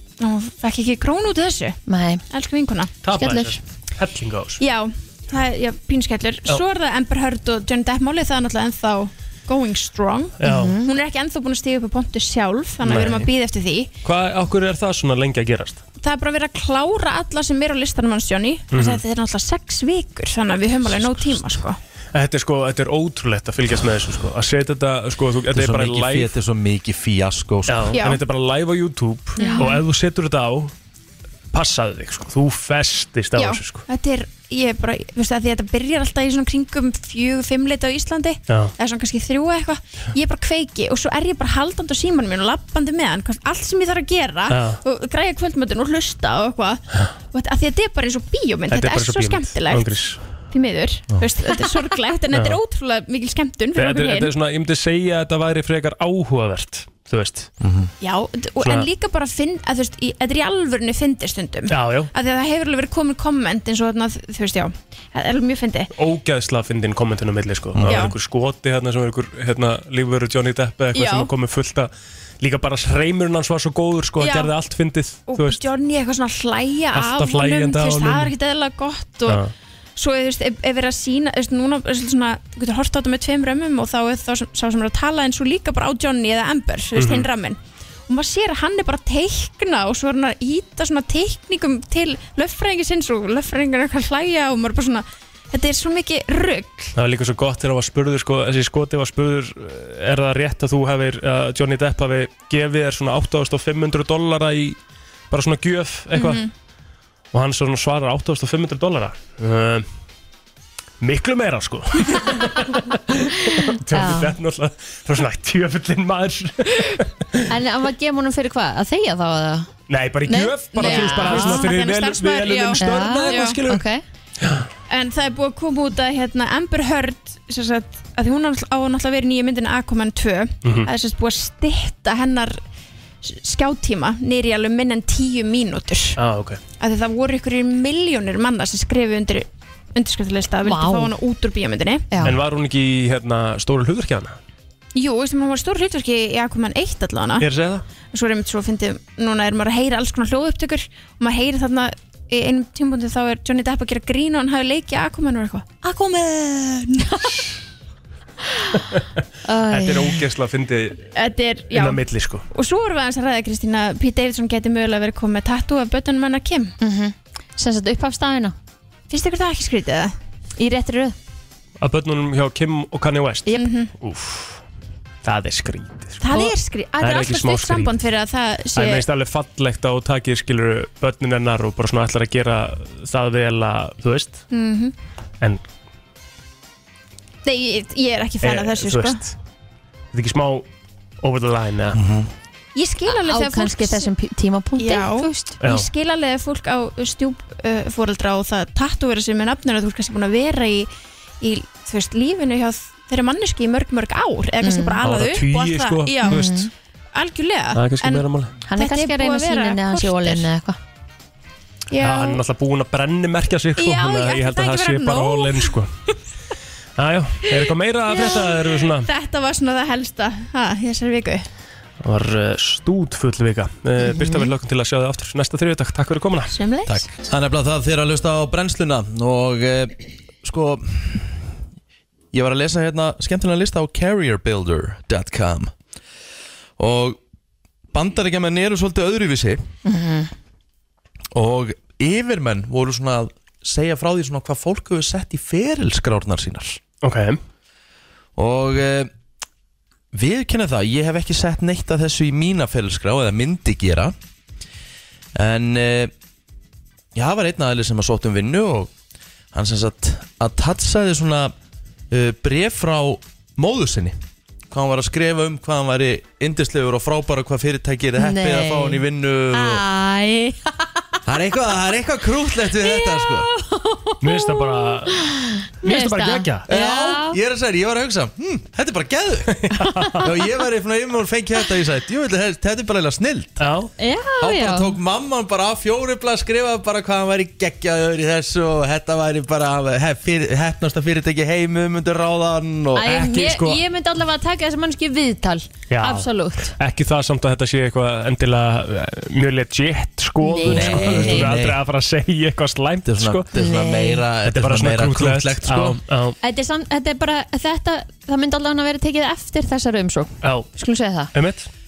Og hún fekk ekki krón út af þessu Nei Elsku vinkuna Tapaði þessu. Helling á þessu Já, það er, já, pínskellur Já. Svo er það Amber Heard og Johnny Depp málið Það er náttúrulega ennþá going strong Já. Hún er ekki ennþá búin að stíga upp á pontu sjálf Þannig að við erum Nei. að býða eftir því Hvað, okkur er það svona lengi að gerast? það er bara verið að klára alla sem er á listanum hans Johnny mm Mhm. -hmm. þetta er náttúrulega sex vikur þannig að við höfum alveg nóg tíma sko. Þetta er sko, þetta er ótrúlegt að fylgjast með þessu sko Að setja þetta, sko, þú, er þetta er svo bara mikið live fé- þetta er svo mikið fíasko sko. Já. En þetta er bara live á YouTube Já. Og ef þú setur þetta á Passaðu þig, sko, þú festist á Já, þessu sko þetta er, ég er bara veistu, að því að þetta byrjar alltaf í svona kringum fjög, fimm leita á Íslandi Já. eða svona kannski þrjú eða eitthvað, ég er bara kveiki og svo er ég bara haldandi á símanum minn og lappandi með hann hvort allt sem ég þarf að gera Já. og græja kvöldmötun og hlusta og eitthvað og þetta, að því að þetta er bara eins og bíómynd þetta, bara er svo bíómynd. skemmtilegt Ángriðs. því miður, Já. veistu, þetta er sorglegt en þetta er Já. ótrúlega mikil skemmtun fyrir Þetta okkur er, þetta hinn er svona, ég myndi segja að þetta væri frekar áhugavert Þú veist Já, og, Svona- en líka bara finn, að þú veist, í, þetta er í alvörinu fyndi stundum. Já, já. Að því að það hefur alveg verið komin komment eins og þarna, þú veist, já, það er alveg mjög fyndi. ógæðsla að fyndin kommentinu milli sko. það Já. var einhver skoti hérna sem var einhver hérna, lífveru Johnny Depp eða eitthvað Já. sem var komið fullt að líka bara hreimurinn hans var svo góður sko, Já. að gerði allt fyndið Og þú veist Johnny eitthvað svona að hlæja Alltaf af honum, hlæjandi þú að veist, það honum. er ekkert eðlilega gott og Já. svo, þú veist, ef, ef er að sína, þú veist, núna, er svolítið svona, þú getur hort á þetta með tveim römmum og þá er þá sem, sá sem er að tala eins og líka bara á Johnny eða Amber, þú veist, Mhm. hinn römmin. Og maður sér að hann er bara að teikna og svo er hann að íta svona teikningum til löffræðingisins og löffræðingar er eitthvað að hlæja og maður er bara svona, þetta er svo mikið rugg það var líka svo gott þegar hann var spurður sko, þessi skoti var spurður eh, er það rétt að þú hefur að Johnny Depp hafi gefið þér svona 8500 dollara í bara svona gjöf eitthvað Mhm. og hann svona svarar 8500 dollara uh, miklu meira sko Johnny Depp náttúrulega það var svona tjöfullin maður En hann var að gefa honum fyrir hvað? Að þegja þá að það? Nei, bara í Nei. gjöf, bara Nei. þú veist, bara Já. svona Því fyrir hann er vel, starfsmaður, vel já. um störna Já. eitthvað, skilur okay. En það er búið að koma út að hérna, Amber Heard sem sagt, að því hún á á náttúrulega verið nýja myndin Aquaman 2 Mhm. það er sem sagt búið að stytta hennar s- skjátíma nýri alveg minn en 10 mínútur ah, okay. að því það voru ykkur miljónir manna sem skrifu undir undirskriftalista að vildi Vá. fá hana út úr bíómyndinni En var hún ekki í hérna, stóru hlutverkjana? Jú, veistu, hún var stór hlutverki í Aquaman 1 allavega Ég er að segja það og svo er einmitt svo að fyndi, núna er maður að heyra alls konar hljóðupptökur og maður heyri þarna í einum tímbúndi þá er Johnny Depp að gera grín og hann hafi leikið Aquaman og eitthvað Aquaman Þetta er ógeðsla að fyndi Þetta er, já inn á milli sko Og svo erum við aðeins að ræða Kristína Pete Davidson geti mögulega verið komið með tattoo af bötunum hennar Kim mm -hmm. mhm. Sem sagt upphafstafina Finnst ykkur það ekki skrítið eða? Í réttri röð Að börnunum hjá Kim og Kanye West yep. Úf, það er skrítið sko. Mhm. Það er skrítið, það Það er er ekki alltaf smá stutt skrítið. samband fyrir að það Það er sé meðist alveg fallegt á takið skilur börnin hennar og bara svona ætlar að gera það vel að, þú veist Mhm. En Nei, ég, ég er ekki fan af eh, þessu þú sko veist, Þetta er ekki smá over the line eða Ég skil alveg Á þegar fólk kannski þessum pí- tímapunkti Já, þú veist. ég skil alveg að fólk á stjúbfóreldra uh, og það tattóvera sér með nafninu þú ert kannski búin að vera í, í þú veist, lífinu hjá þeirra manneski í mörg mörg ár eða kannski Mm. bara alveg upp Áratugi, og allt sko, það já, þú veist. algjörlega Það er kannski En meira máli. Hann er þetta kannski að búið reyna að sína vera henni að hann sé korter. ólinn eða eitthvað Já. Já, hann er náttúrulega búinn að brenni merkja sig sko, Já, þannig að ég ég held ætli að það það ekki sé vera bara nóg. all in sko. Jájá, er eitthvað meira að frétta eða erum við svona Þetta var svona það helsta ha, þessar viku Það var uh, stútfull vika uh, Byrta við lökum til að sjá þið aftur næsta þriðutak Takk fyrir komuna Sjömleik Takk. Það er nefnilega það þegar að hlusta á brennsluna og e, sko ég var að lesa hérna skemmtilega lista á carrierbuilder.com og bandaríkja menn eru svolítið öðruvísi og yfirmenn voru svona að segja frá því svona hvað fólk hefur sett í ferilskrárnar sínar ok og e, við kennum það ég hef ekki sett neitt af þessu í mína ferilskrá eða myndi gera en e, ég hafa einn aðeins sem að sótt um vinnu og hann sem sagt að tatsaði svona e, bref frá móðu sinni hvað hann var að skrifa um, hvað hann væri yndislegur og frábæra hvað fyrirtæki er heppið að Nei. Ah. fá hann í vinnu og... Æ, það er eitthvað, það er eitthvað krútlegt við þetta sko Mér finnst það bara Mér finnst það bara Mér gegja finnst það. Já, ég er að segja, ég var að hugsa hm, Þetta er bara geðu Já, ég var eitthvað yfir og fengi þetta og Ég sagði, jú, þetta er bara eða snilt Já já, Þá já bara tók mamman bara á fjórubla skrifaði bara hvað hann væri geggjaður í þessu og þetta væri bara hef, fyrir, hefnasta fyrirtæki í heimum undir ráðan og Æ, ég, ég myndi allavega að taka þessi mannski viðtal Já. Absolutt Ekki það samt að þetta sé eitthvað endilega eh, mjög legit skoðun Nei, sko. Þú nei. veist aldrei að fara að segja eitthvað slæmt svona- sko. þetta er svona Nei. meira- Þetta er bara þetta er svona meira krúttlegt, krútlegt sko. Já, Þetta er, samt, þetta er bara, þetta, það myndi allavega að vera tekið eftir þessar umsók já, Skulum segja það já Emmett